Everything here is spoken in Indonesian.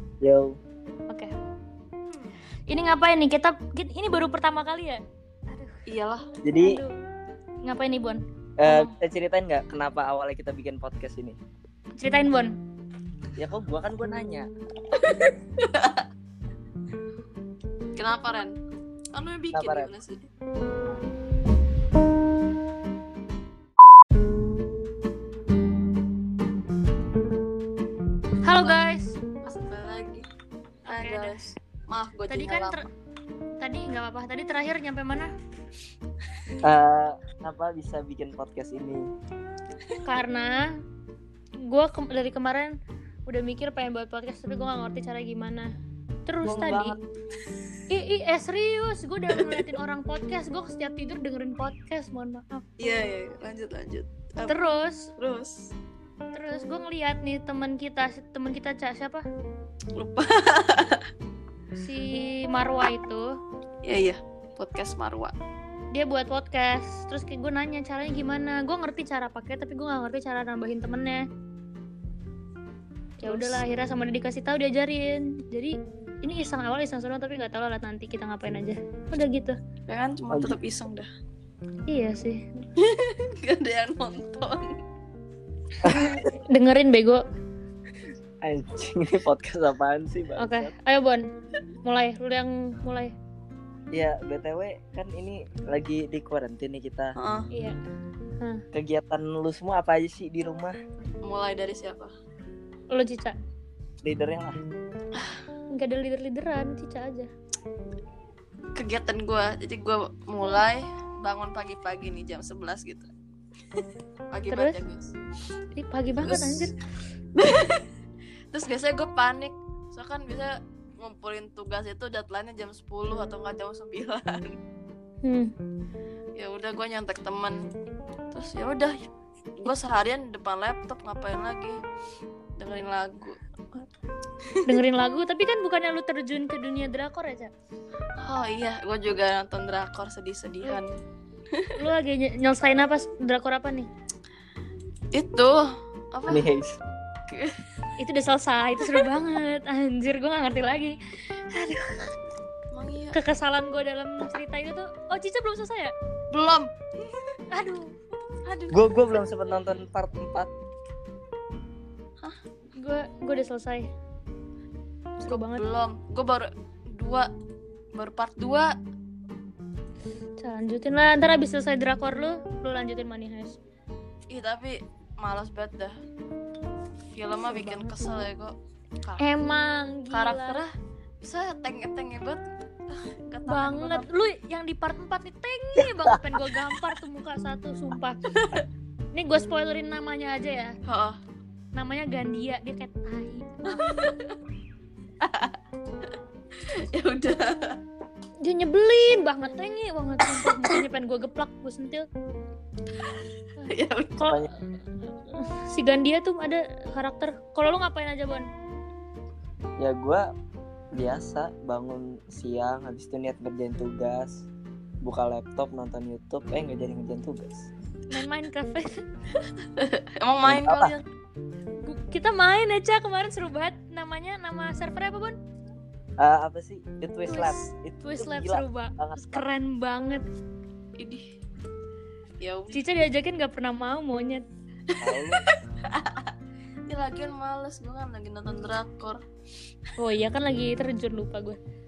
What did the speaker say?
Yo, Oke. Ini ngapain nih? Kita ini baru pertama kali ya? Iyalah. jadi Aduh. Ngapain nih, Bon? eh, kita ceritain nggak kenapa awalnya kita bikin podcast ini? Ceritain, Bon. Ya kok gua kan gua nanya. Kenapa Ren? Kan lu yang bikin Kenapa, Ren? gimana sih? Halo, guys. Mas Mbak lagi. Ah, Oke, guys. Maaf gue Tadi kan ter- tadi nggak apa-apa. Tadi terakhir nyampe mana? Eh, kenapa bisa bikin podcast ini? Karena gua ke- dari kemarin udah mikir pengen buat podcast tapi gua gak ngerti cara gimana. Terus Bohong tadi Ih, ih, eh, serius, gue udah ngeliatin orang podcast, gue setiap tidur dengerin podcast, mohon maaf. Iya iya lanjut lanjut. Apa? Terus, Terus terus gue ngeliat nih teman kita, teman kita Ca, siapa? lupa. si Marwa itu Iya iya podcast Marwa. dia buat podcast terus kayak gue nanya caranya gimana gue ngerti cara pakai tapi gue nggak ngerti cara nambahin temennya ya Terus? udahlah akhirnya sama dia dikasih tahu diajarin jadi ini iseng awal iseng seru tapi nggak tahu lah nanti kita ngapain aja udah gitu Ya kan cuma Oh, tetap iseng dah. iya sih Gak ada yang nonton. dengerin bego Anjing ini podcast apaan sih, Bang? oke ayo Bon mulai lu yang mulai Ya btw kan ini lagi di kuarantin nih kita. Heeh, iya Kegiatan lu semua apa aja sih di rumah? mulai dari siapa? lu Cica Leadernya lah. nggak ada leader leaderan Cica aja Kegiatan gue. Jadi gue mulai bangun pagi-pagi nih jam 11 gitu. Pagi banget ya, guys. ini pagi banget Terus- anjir Terus biasanya gue panik. Soalnya kan bisa ngumpulin tugas itu deadline-nya jam 10 atau enggak jam 9. hmm. ya udah gue nyontek temen terus ya udah gue seharian depan laptop ngapain lagi dengerin lagu dengerin lagu tapi kan bukannya lu terjun ke dunia drakor ya Ca? oh iya gue juga nonton drakor sedih-sedihan lu lagi ny- nyelesain apa drakor apa nih itu apa Nih, guys. itu udah selesai itu seru banget anjir gue gak ngerti lagi emang iya kekesalan gue dalam cerita itu tuh oh Cica belum selesai ya belum aduh aduh Gua gua belum sempat nonton part 4. gue gue udah selesai seru banget belum gue baru dua baru part dua Ca, lanjutin lah ntar abis selesai drakor lu lu lanjutin Money Heist ih tapi malas banget dah filmnya bikin kesel ya gue emang Eh, gila karakternya bisa teng-tengnya banget Ah, nggak tahan gua banget lu yang di part 4 nih tengi banget pengen gue gampar tuh muka satu sumpah ini gue spoilerin namanya aja ya nggak- Heeh. namanya Gandia dia kayak tai ya udah dia nyebelin banget tengi banget sumpah mukanya pengen gue geplak gue sentil ya udah kalau si Gandia tuh ada karakter kalau lu ngapain aja Bon Ya gua biasa bangun siang habis itu niat ngerjain tugas buka laptop nonton YouTube eh nggak jadi ngerjain tugas main Minecraft emang main Apa? kalian Gu- kita main aja kemarin seru banget namanya nama servernya apa Bon Eh, apa sih The Twist Twist- Lab itu Twist Lab gila seru banget banget keren banget Idih. Ya udah. Cica diajakin gak pernah mau monyet Tahu lu. Ini lagian males gue kan lagi nonton drakor. oh iya kan lagi terjun lupa gue